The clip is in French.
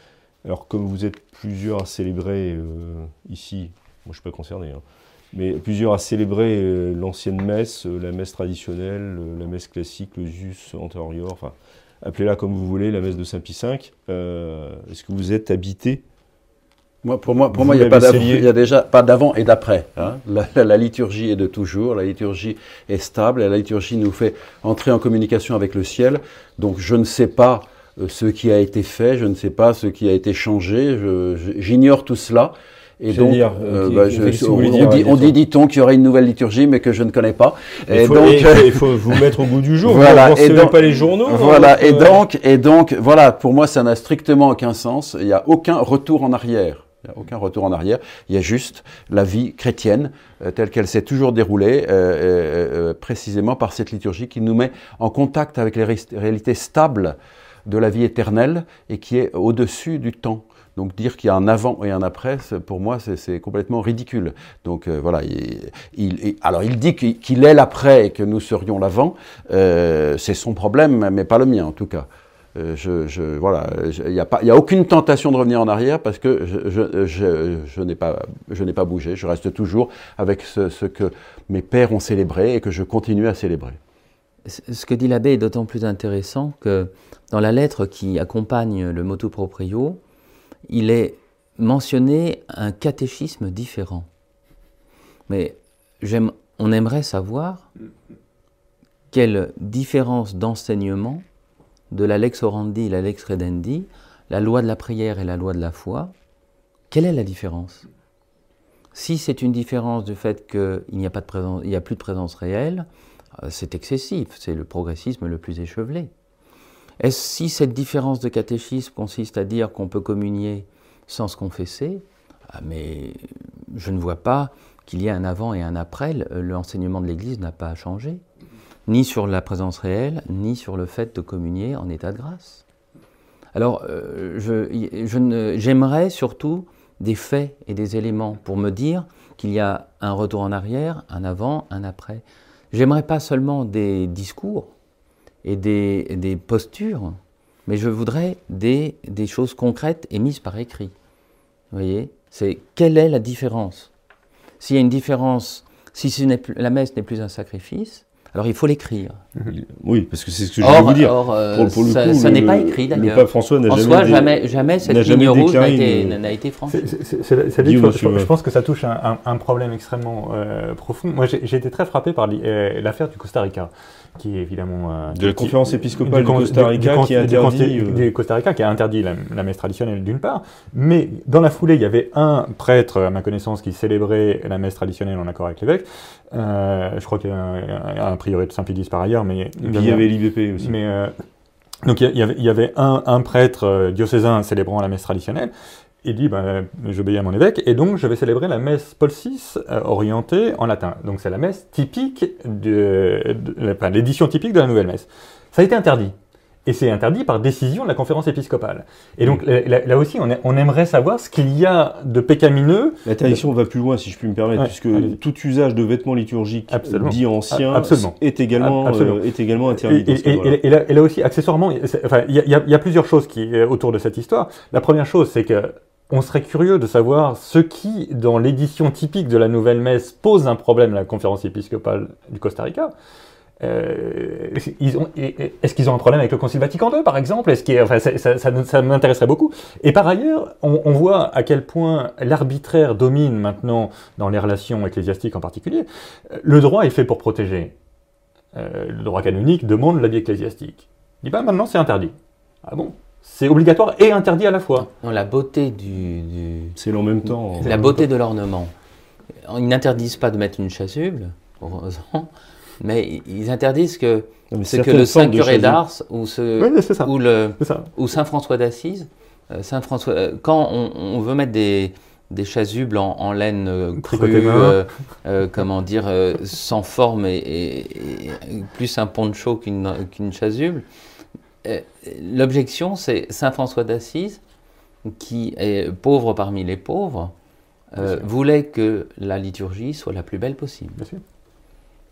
Alors comme vous êtes plusieurs à célébrer euh, ici, moi je ne suis pas concerné, hein, mais plusieurs à célébrer euh, l'ancienne messe, la messe traditionnelle, la messe classique, le jus antérieur, enfin appelez-la comme vous voulez, la messe de Saint-Pie V, est-ce que vous êtes habité? Pour moi, pour moi il n'y a, déjà pas d'avant et d'après. Hein. La, liturgie est de toujours, la liturgie est stable, la liturgie nous fait entrer en communication avec le ciel. Donc je ne sais pas euh, ce qui a été fait, je ne sais pas ce qui a été changé, j'ignore tout cela. Et donc, euh, bah, on, dit, dit-on qu'il y aurait une nouvelle liturgie, mais que je ne connais pas. Et, donc, il faut vous mettre au goût du jour. Voilà. Vous ne pas les journaux. Voilà. Et euh, donc, et donc, voilà. Pour moi, ça n'a strictement aucun sens. Il n'y a aucun retour en arrière. Il n'y a aucun retour en arrière. Il y a juste la vie chrétienne euh, telle qu'elle s'est toujours déroulée, euh, euh, précisément par cette liturgie qui nous met en contact avec les réalités stables de la vie éternelle et qui est au-dessus du temps. Donc dire qu'il y a un avant et un après, pour moi, c'est complètement ridicule. Donc voilà, il, alors il dit qu'il est l'après et que nous serions l'avant, c'est son problème, mais pas le mien en tout cas. Euh, voilà, il n'y a, aucune tentation de revenir en arrière parce que je, n'ai pas, bougé. Je reste toujours avec ce, ce, que mes pères ont célébré et que je continue à célébrer. ce que dit l'abbé est d'autant plus intéressant que dans la lettre qui accompagne le motu proprio, il est mentionné un catéchisme différent. Mais on aimerait savoir quelle différence d'enseignement de la lex orandi et la lex redendi, la loi de la prière et la loi de la foi, quelle est la différence? Si c'est une différence du fait qu'il n'y a, plus de présence réelle, euh, c'est excessif, c'est le progressisme le plus échevelé. Est-ce si cette différence de catéchisme consiste à dire qu'on peut communier sans se confesser ah, Mais je ne vois pas qu'il y ait un avant et un après. L'enseignement de l'Église n'a pas changé, ni sur la présence réelle, ni sur le fait de communier en état de grâce. Alors, euh, j'aimerais surtout des faits et des éléments pour me dire qu'il y a un retour en arrière, un avant, un après. J'aimerais pas seulement des discours et des, postures, mais je voudrais des, des, choses concrètes et mises par écrit. Vous voyez C'est quelle est la différence? S'il y a une différence, si la messe n'est plus un sacrifice, alors il faut l'écrire. Oui, parce que c'est ce que je voulais vous dire. Or, euh, ça, n'est pas écrit d'ailleurs. Le pape François n'a jamais, jamais, jamais cette ligne rouge n'a été, franchie. je, pense que ça touche un, un, problème extrêmement euh, profond. Moi, j'ai été très frappé par euh, l'affaire du Costa Rica qui est évidemment euh, de la conférence épiscopale du, Costa Rica qui a interdit euh, Costa Rica qui a interdit la, messe traditionnelle d'une part, mais dans la foulée il y avait un prêtre à ma connaissance qui célébrait la messe traditionnelle en accord avec l'évêque. Euh, je crois qu'il y a un, priori de Saint-Pédis par ailleurs, mais il y avait l'IBP aussi. Mais donc il y, avait, il y avait un, un, prêtre diocésain célébrant la messe traditionnelle, il dit ben, j'obéis à mon évêque et donc je vais célébrer la messe Paul VI euh, orientée en latin. Donc c'est la messe typique de, l'édition typique de la nouvelle messe. Ça a été interdit. Et c'est interdit par décision de la conférence épiscopale. Et donc là, aussi, on, aimerait savoir ce qu'il y a de pécamineux. L'interdiction va plus loin, si je puis me permettre, puisque tout usage de vêtements liturgiques dit anciens est également, euh, est également interdit. Et, là, aussi, accessoirement, il y, y, a plusieurs choses qui, euh, autour de cette histoire. La première chose, c'est que on serait curieux de savoir ce qui, dans l'édition typique de la nouvelle messe, pose un problème à la conférence épiscopale du Costa Rica. Euh, est-ce qu'ils ont un problème avec le Concile Vatican II, par exemple? Est-ce enfin, ça, ça, m'intéresserait beaucoup. Et par ailleurs, on, voit à quel point l'arbitraire domine maintenant dans les relations ecclésiastiques en particulier. Le droit est fait pour protéger. Euh, le droit canonique demande l'avis ecclésiastique. Il dit pas maintenant c'est interdit. Ah bon? C'est obligatoire et interdit à la fois. la beauté du. C'est en même temps. La beauté de l'ornement. Ils n'interdisent pas de mettre une chasuble, heureusement, mais ils interdisent que ce que le Saint curé d'Ars ou, ou, Saint François d'Assise, euh, Saint François, euh, quand on, veut mettre des, des chasubles en, laine euh, crue, comment dire, sans forme et, plus un poncho qu'une chasuble, euh, l'objection, c'est Saint François d'Assise, qui est pauvre parmi les pauvres, voulait que la liturgie soit la plus belle possible.